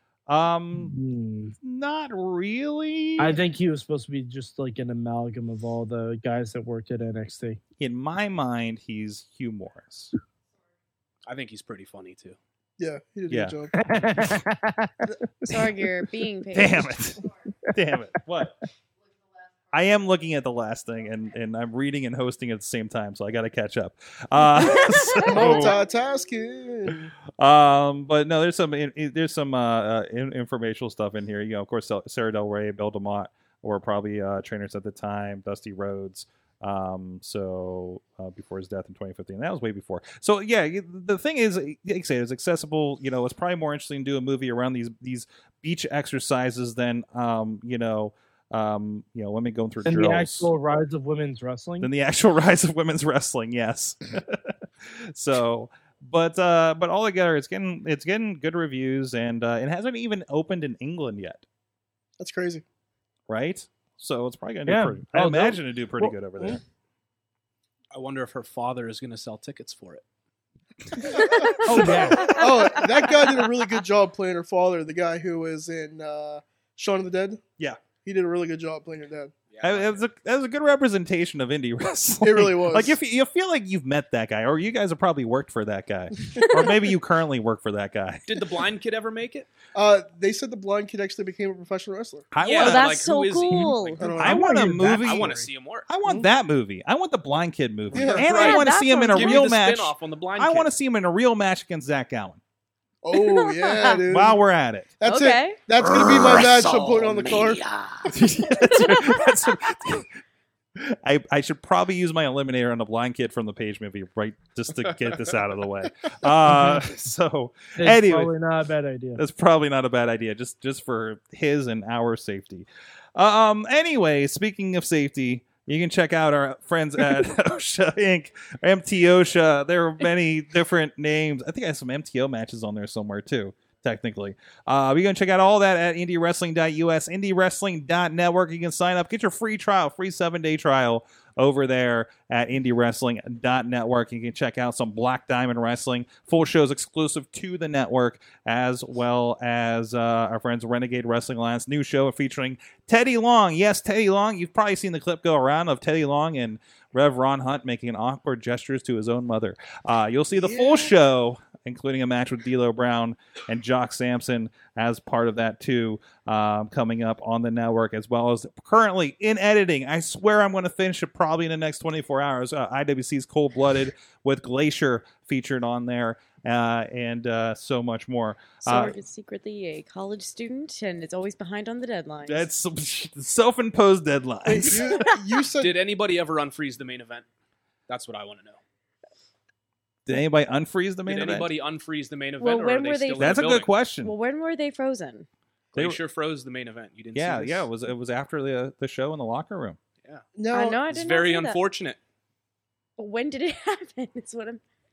um Hmm. not really I think he was supposed to be just like an amalgam of all the guys that worked at NXT. in my mind he's hugh morris I think he's pretty funny too. Yeah, he did Yeah. a good job. Sorg, you're being paid. damn it damn it what I am looking at the last thing, and, and I'm reading and hosting at the same time, so I got to catch up. Uh, so- Oh, Multitasking. Um, but no, there's some in- in- there's some uh, uh in, informational stuff in here. You know, of course, Sel- Sarah Del Rey, Bill Demott were probably uh, trainers at the time. Dusty Rhodes. Um, so uh, before his death in 2015, that was way before. So yeah, you- the thing is, like I say, it's accessible. You know, it's probably more interesting to do a movie around these these beach exercises than um, you know, um, you know, women going through and drills the actual rise of women's wrestling. than the actual rise of women's wrestling. Yes. so, but uh, but altogether, it's getting it's getting good reviews, and uh, it hasn't even opened in England yet, That's crazy. right? So it's probably gonna do Yeah. pretty. I Oh, that- imagine it do pretty well- good over there. I wonder if her father is going to sell tickets for it. Oh, yeah. Oh, that guy did a really good job playing her father, the guy who was in uh, Shaun of the Dead. Yeah. he did a really good job playing her dad. I- That was a that was a good representation of indie wrestling. It really was. Like if you, you feel like you've met that guy, or you guys have probably worked for that guy, or maybe you currently work for that guy. Did the blind kid ever make it? Uh, they said the blind kid actually became a professional wrestler. I Yeah, Oh, want that's like, so who is he? cool. Like, I don't know. I want a wanna hear that movie. I want to see Mm-hmm. him work. I want that movie. I want the blind kid movie, Yeah, and right. I want to Yeah, see him in that a Give me real the match. spin-off on the blind. I kid. want to see him in a real match against Zach Allen. Oh yeah, dude. While we're at it, That's it. okay. That's gonna be my match. I'm putting on the card. That's- that's- I, I should probably use my eliminator on the blind kid from the page movie right just to get this out of the way. Uh, so It's Anyway. probably not a bad idea. that's probably not a bad idea just just for his and our safety. Um. Anyway, speaking of safety. You can check out our friends at OSHA Inc. MT OSHA. There are many different names. I think I have some MTO matches on there somewhere too. Technically, uh, we're gonna check out all that at indiewrestling.us, indiewrestling.network. You can sign up, get your free trial, free seven day trial over there at indiewrestling.network. You can check out some Black Diamond Wrestling, full shows exclusive to the network, as well as uh, our friends Renegade Wrestling Alliance, new show featuring Teddy Long. Yes, Teddy Long. You've probably seen the clip go around of Teddy Long and Rev Ron Hunt making awkward gestures to his own mother. Uh, you'll see the full show, including a match with D'Lo Brown and Jock Sampson as part of that too, um, coming up on the network as well as currently in editing. I swear I'm going to finish it probably in the next 24 hours. Uh, IWC's Cold Blooded with Glacier featured on there, uh, and uh, so much more. Uh, Sorg is secretly a college student and it's always behind on the deadlines. That's some self-imposed Wait, deadlines. you, you said Did anybody ever unfreeze the main event? That's what I want to know. Did anybody unfreeze the main Did event? anybody unfreeze the main event? Well, or when are they were they- Still in That's a the building? good question. well, when were they frozen? They were- Glacier froze the main event. You didn't. yeah, see this? yeah, it was it was after the the show in the locker room. no. I know I It's didn't very know that. unfortunate. But when did it happen? That's what I'm.